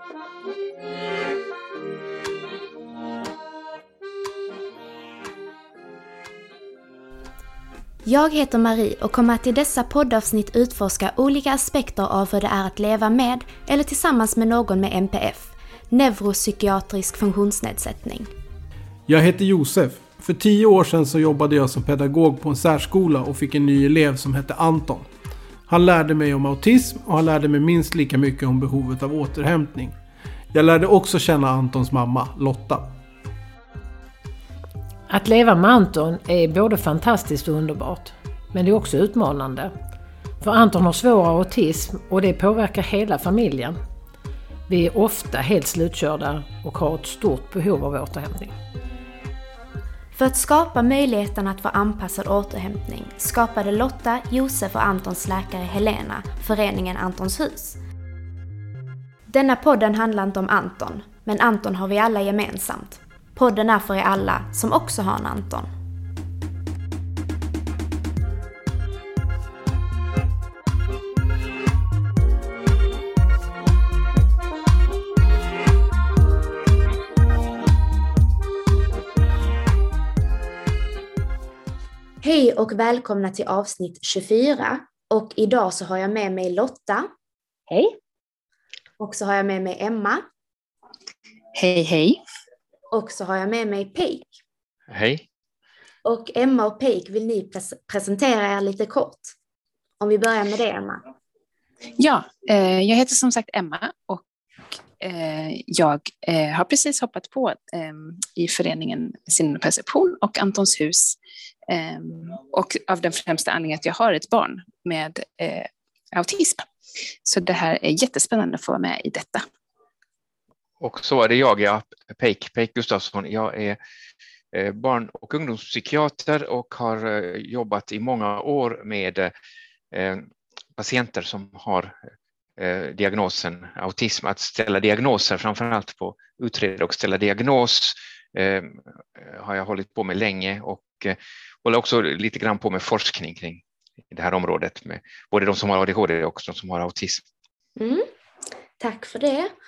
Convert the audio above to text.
Jag heter Marie och kommer att i dessa poddavsnitt utforska olika aspekter av hur det är att leva med eller tillsammans med någon med NPF, neuropsykiatrisk funktionsnedsättning. Jag heter Josef. För tio år sedan så jobbade jag som pedagog på en särskola och fick en ny elev som hette Anton. Han lärde mig om autism och han lärde mig minst lika mycket om behovet av återhämtning. Jag lärde också känna Antons mamma, Lotta. Att leva med Anton är både fantastiskt och underbart. Men det är också utmanande. För Anton har svår autism och det påverkar hela familjen. Vi är ofta helt slutkörda och har ett stort behov av återhämtning. För att skapa möjligheten att få anpassad återhämtning skapade Lotta, Josef och Antons läkare Helena föreningen Antons hus. Denna podden handlar inte om Anton, men Anton har vi alla gemensamt. Podden är för er alla som också har en Anton. Hej och välkomna till avsnitt 24. Och idag så har jag med mig Lotta. Hej. Och så har jag med mig Emma. Hej, hej. Och så har jag med mig Peik. Hej. Och Emma och Peik, vill ni pres presentera er lite kort? Om vi börjar med det, Emma. Ja, eh, jag heter som sagt Emma och eh, jag eh, har precis hoppat på eh, i föreningen Sin perception och Antons hus. Ehm, och av den främsta anledningen att jag har ett barn med eh, autism. Så det här är jättespännande att få vara med i detta. Och så är det jag, ja, Peik, Peik Gustafsson. Jag är eh, barn och ungdomspsykiater och har eh, jobbat i många år med eh, patienter som har diagnosen autism. Att ställa diagnoser, framför allt på utreda och ställa diagnos, har jag hållit på med länge och håller också lite grann på med forskning kring det här området med både de som har ADHD och de som har autism. Mm. Tack för det.